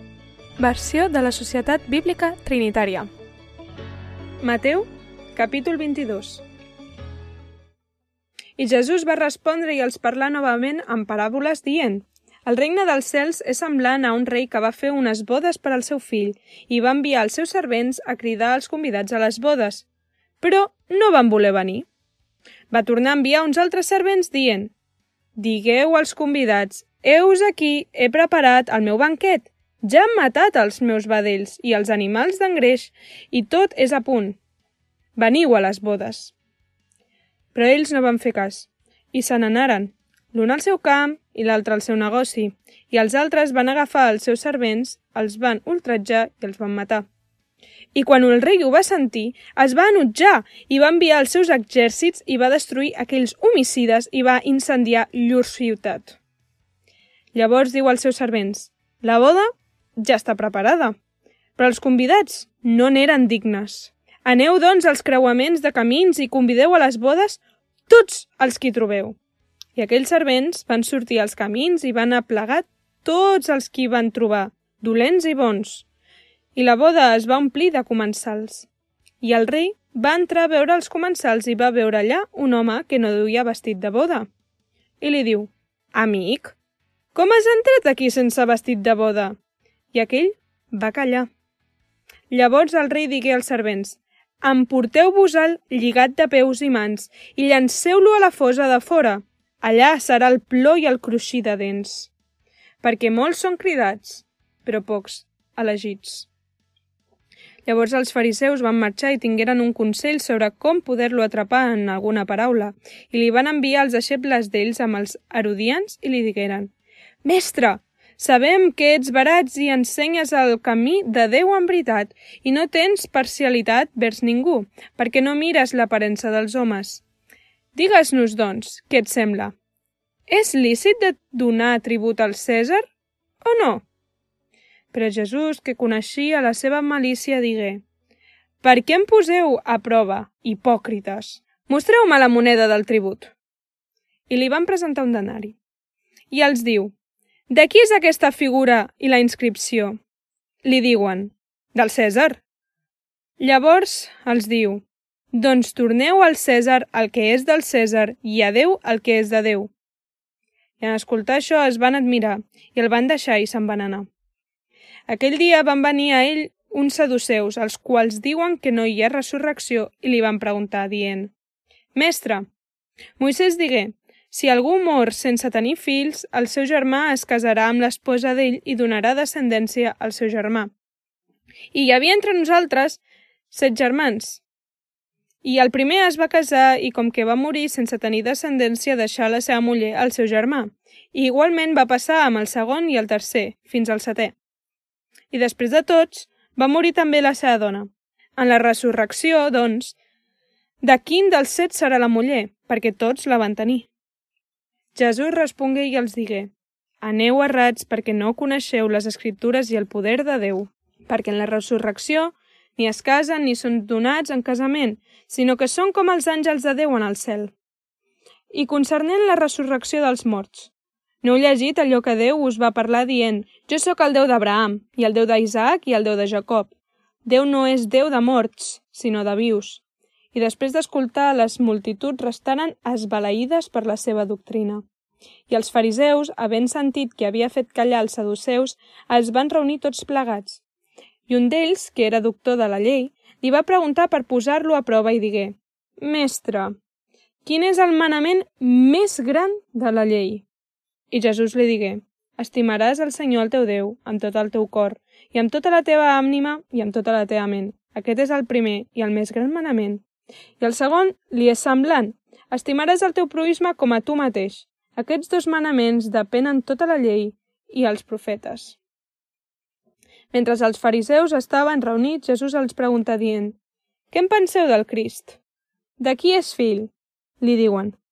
Versió de la Societat Bíblica Trinitària. Mateu, capítol 22. I Jesús va respondre i els parlar novament amb paràboles dient El regne dels cels és semblant a un rei que va fer unes bodes per al seu fill i va enviar els seus servents a cridar als convidats a les bodes. Però no van voler venir. Va tornar a enviar uns altres servents dient Digueu als convidats Heus aquí, he preparat el meu banquet. Ja han matat els meus vedells i els animals d'engreix, i tot és a punt. Veniu a les bodes. Però ells no van fer cas, i se n'anaren, l'un al seu camp i l'altre al seu negoci, i els altres van agafar els seus servents, els van ultratjar i els van matar. I quan el rei ho va sentir, es va enutjar i va enviar els seus exèrcits i va destruir aquells homicides i va incendiar llur ciutat. Llavors diu als seus servents, la boda ja està preparada, però els convidats no n'eren dignes. Aneu, doncs, als creuaments de camins i convideu a les bodes tots els qui trobeu. I aquells servents van sortir als camins i van aplegar tots els qui van trobar, dolents i bons. I la boda es va omplir de comensals. I el rei va entrar a veure els comensals i va veure allà un home que no duia vestit de boda. I li diu, Amic, com has entrat aquí sense vestit de boda? I aquell va callar. Llavors el rei digué als servents, Emporteu-vos-el lligat de peus i mans i llanceu-lo a la fosa de fora. Allà serà el plor i el cruixir de dents. Perquè molts són cridats, però pocs elegits. Llavors els fariseus van marxar i tingueren un consell sobre com poder-lo atrapar en alguna paraula, i li van enviar els deixebles d'ells amb els erodians i li digueren Mestre, sabem que ets barats i ensenyes el camí de Déu en veritat i no tens parcialitat vers ningú, perquè no mires l'aparença dels homes. Digues-nos, doncs, què et sembla? És lícit de donar tribut al Cèsar o no? Però Jesús, que coneixia la seva malícia, digué Per què em poseu a prova, hipòcrites? Mostreu-me la moneda del tribut. I li van presentar un denari. I els diu de qui és aquesta figura i la inscripció? Li diuen, del Cèsar. Llavors els diu, doncs torneu al Cèsar el que és del Cèsar i a Déu el que és de Déu. I en escoltar això es van admirar i el van deixar i se'n van anar. Aquell dia van venir a ell uns saduceus, els quals diuen que no hi ha resurrecció, i li van preguntar, dient, Mestre, Moisès digué, si algú mor sense tenir fills, el seu germà es casarà amb l'esposa d'ell i donarà descendència al seu germà. I hi havia entre nosaltres set germans. I el primer es va casar i com que va morir sense tenir descendència deixà la seva muller al seu germà. I igualment va passar amb el segon i el tercer, fins al setè. I després de tots, va morir també la seva dona. En la resurrecció, doncs, de quin dels set serà la muller? Perquè tots la van tenir. Jesús respongué i els digué, Aneu errats perquè no coneixeu les escriptures i el poder de Déu, perquè en la resurrecció ni es casen ni són donats en casament, sinó que són com els àngels de Déu en el cel. I concernent la resurrecció dels morts, no heu llegit allò que Déu us va parlar dient «Jo sóc el Déu d'Abraham, i el Déu d'Isaac, i el Déu de Jacob». Déu no és Déu de morts, sinó de vius i després d'escoltar les multituds restaren esbalaïdes per la seva doctrina. I els fariseus, havent sentit que havia fet callar els saduceus, es van reunir tots plegats. I un d'ells, que era doctor de la llei, li va preguntar per posar-lo a prova i digué «Mestre, quin és el manament més gran de la llei?» I Jesús li digué «Estimaràs el Senyor el teu Déu amb tot el teu cor i amb tota la teva ànima i amb tota la teva ment. Aquest és el primer i el més gran manament. I el segon li és semblant. Estimaràs el teu proisme com a tu mateix. Aquests dos manaments depenen tota la llei i els profetes. Mentre els fariseus estaven reunits, Jesús els pregunta dient «Què en penseu del Crist? De qui és fill?» Li diuen